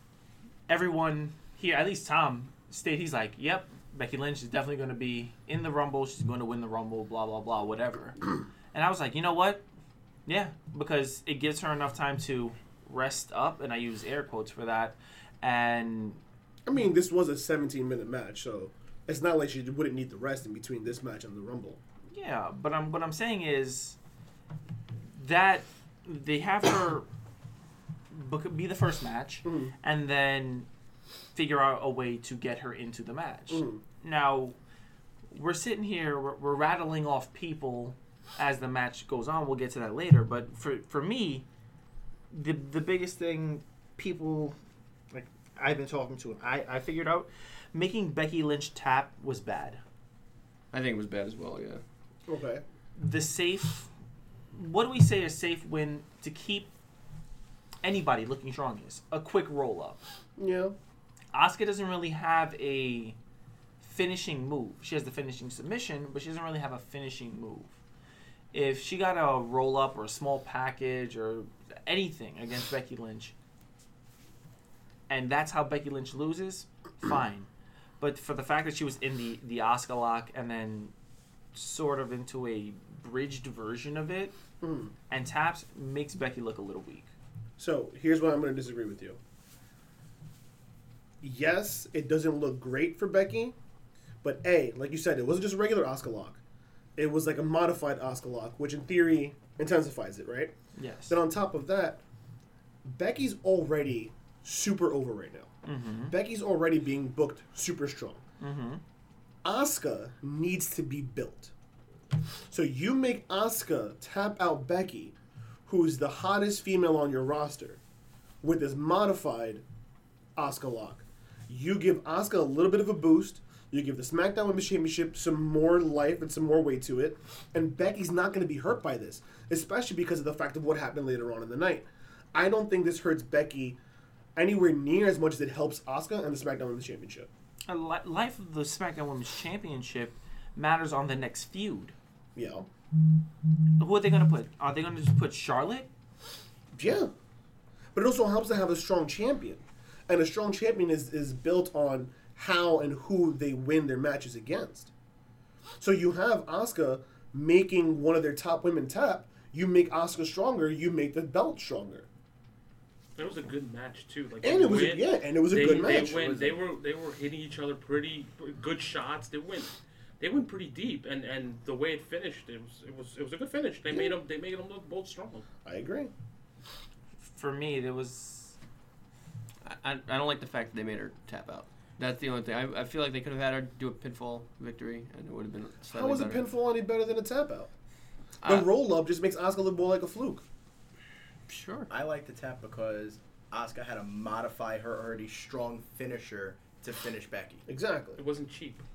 Everyone here, at least Tom, stayed. He's like, "Yep, Becky Lynch is definitely going to be in the Rumble. She's going to win the Rumble. Blah blah blah, whatever." and I was like, "You know what? Yeah, because it gives her enough time to rest up, and I use air quotes for that, and." I mean, this was a 17 minute match, so it's not like she wouldn't need the rest in between this match and the Rumble. Yeah, but I'm what I'm saying is that they have her bec- be the first match, and then figure out a way to get her into the match. Mm-hmm. Now we're sitting here, we're, we're rattling off people as the match goes on. We'll get to that later, but for for me, the the biggest thing people like I've been talking to him. I, I figured out making Becky Lynch tap was bad. I think it was bad as well. Yeah. Okay. The safe, what do we say a safe win to keep anybody looking strong is? A quick roll up. Yeah. Asuka doesn't really have a finishing move. She has the finishing submission, but she doesn't really have a finishing move. If she got a roll up or a small package or anything against Becky Lynch, and that's how Becky Lynch loses, fine. But for the fact that she was in the the Asuka lock and then sort of into a bridged version of it Mm. and taps makes Becky look a little weak. So here's why I'm going to disagree with you. Yes, it doesn't look great for Becky, but A, like you said, it wasn't just a regular Oscar lock. It was like a modified Oscar lock, which in theory intensifies it, right? Yes. Then on top of that, Becky's already super over right now. Becky's already being booked super strong. Asuka needs to be built. So you make Asuka tap out Becky, who's the hottest female on your roster, with this modified Asuka lock. You give Asuka a little bit of a boost. You give the SmackDown Women's Championship some more life and some more weight to it. And Becky's not going to be hurt by this, especially because of the fact of what happened later on in the night. I don't think this hurts Becky anywhere near as much as it helps Asuka and the SmackDown Women's Championship. A li- life of the SmackDown Women's Championship matters on the next feud. Yeah. Who are they gonna put? Are they gonna just put Charlotte? Yeah. But it also helps to have a strong champion. And a strong champion is, is built on how and who they win their matches against. So you have Asuka making one of their top women tap. You make Asuka stronger, you make the belt stronger. It was a good match too. Like And they it was a- win, yeah, and it was a they, good they match. win. Was they were they were hitting each other pretty good shots. They win. They went pretty deep, and, and the way it finished, it was it was it was a good finish. They made them they made them look both strong. I agree. For me, there was I- I, I don't like the fact that they made her tap out. That's the only thing. I, I feel like they could have had her do a pinfall victory, and it would have been slightly How is a better. pinfall any better than a tap out? The Uh, roll up just makes Asuka look more like a fluke. Sure. I like the tap because Asuka had to modify her already strong finisher to finish Becky. Exactly. It wasn't cheap.